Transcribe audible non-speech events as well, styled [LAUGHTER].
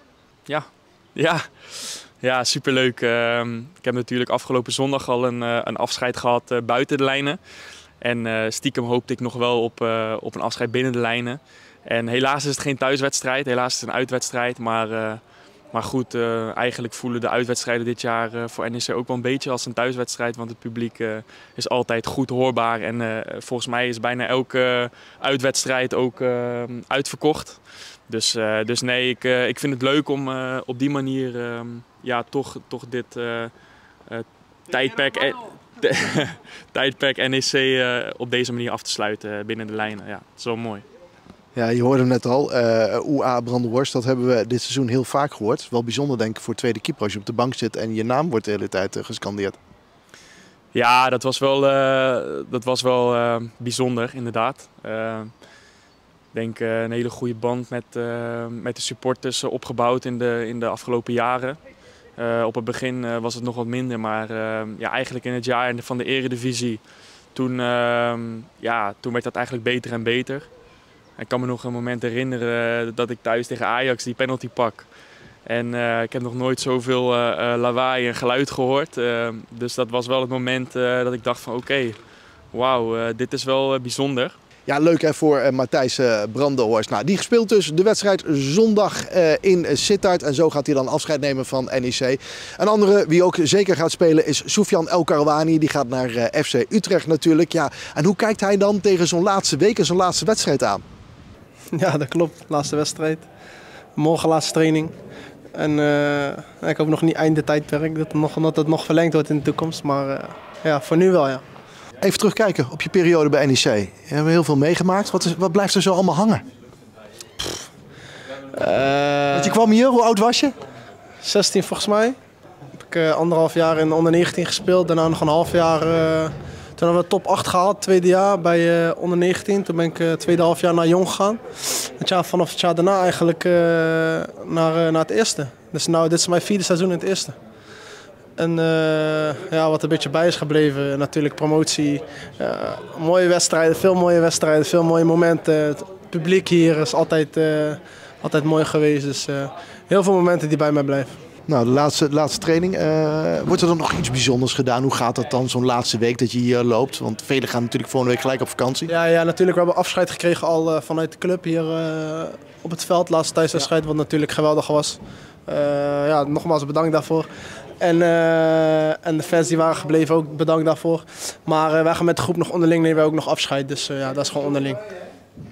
Ja, ja. ja superleuk. Ehm, ik heb natuurlijk afgelopen zondag al een, eh, een afscheid gehad eh, buiten de lijnen. En uh, stiekem hoopte ik nog wel op, op een afscheid binnen de lijnen. En helaas is het geen thuiswedstrijd, helaas is het een uitwedstrijd. Maar, maar goed, eigenlijk voelen de uitwedstrijden dit jaar voor NEC ook wel een beetje als een thuiswedstrijd. Want het publiek is altijd goed hoorbaar. En volgens mij is bijna elke uitwedstrijd ook uitverkocht. Dus, dus nee, ik, ik vind het leuk om op die manier ehm, ja, toch, toch dit tijdperk, [LAUGHS] tijdperk NEC op deze manier af te sluiten binnen de lijnen. Ja, het is wel mooi. Ja, je hoorde hem net al. UA Brandenhorst, dat hebben we dit seizoen heel vaak gehoord. Wel bijzonder denk ik voor tweede keeper als je op de bank zit en je naam wordt de hele tijd gescandeerd. Ja, dat was wel, dat was wel bijzonder inderdaad denk uh, een hele goede band met, uh, met de supporters uh, opgebouwd in de, in de afgelopen jaren. op het begin was het nog wat minder, maar ja, eigenlijk in het jaar van de eredivisie, toen, ja, toen werd dat eigenlijk beter en beter. Ik kan me nog een moment herinneren dat ik thuis tegen Ajax die penalty pak. En ik heb nog nooit zoveel lawaai en geluid gehoord. dus dat was wel het moment dat ik dacht van oké, wauw, dit is wel bijzonder. Ja, leuk hè, voor Matthijs Brandenhorst. Nou, die speelt dus de wedstrijd zondag in Sittard. En zo gaat hij dan afscheid nemen van NEC. Een andere wie ook zeker gaat spelen is Soufian El Karouani. Die gaat naar FC Utrecht natuurlijk. Ja, en hoe kijkt hij dan tegen zo'n laatste week en zo'n laatste wedstrijd aan? [LAUGHS] Ja, dat klopt. Laatste wedstrijd. Morgen laatste training. En ik hoop nog niet einde tijdperk. Dat, nog, dat het nog verlengd wordt in de toekomst. Maar ja, voor nu wel ja. Even terugkijken op je periode bij NEC. Je hebt heel veel meegemaakt. Wat, is, wat blijft er zo allemaal hangen? Uh, Want je kwam hier, hoe oud was je? 16 volgens mij. Heb ik uh, anderhalf jaar in onder 19 gespeeld. Daarna nog een half jaar. Toen hebben we top 8 gehaald, tweede jaar bij uh, onder 19. Toen ben ik uh, tweede half jaar naar Jong gegaan. Het jaar, vanaf het jaar daarna eigenlijk uh, naar, naar het eerste. Dus nou, dit is mijn vierde seizoen in het eerste. En ja, wat een beetje bij is gebleven, natuurlijk promotie. Mooie wedstrijden, veel mooie wedstrijden, veel mooie momenten. Het publiek hier is altijd, altijd mooi geweest. Dus heel veel momenten die bij mij blijven. Nou, de laatste, laatste training. wordt er dan nog iets bijzonders gedaan? Hoe gaat dat dan zo'n laatste week dat je hier loopt? Want velen gaan natuurlijk volgende week gelijk op vakantie. Ja, ja natuurlijk. We hebben afscheid gekregen al vanuit de club hier op het veld. Laatste thuiswedstrijd, ja. wat natuurlijk geweldig was. ja, nogmaals bedankt daarvoor. En, uh, en de fans die waren gebleven ook bedankt daarvoor. Maar uh, wij gaan met de groep nog onderling nemen wij ook nog afscheid. Dus uh, ja, dat is gewoon onderling.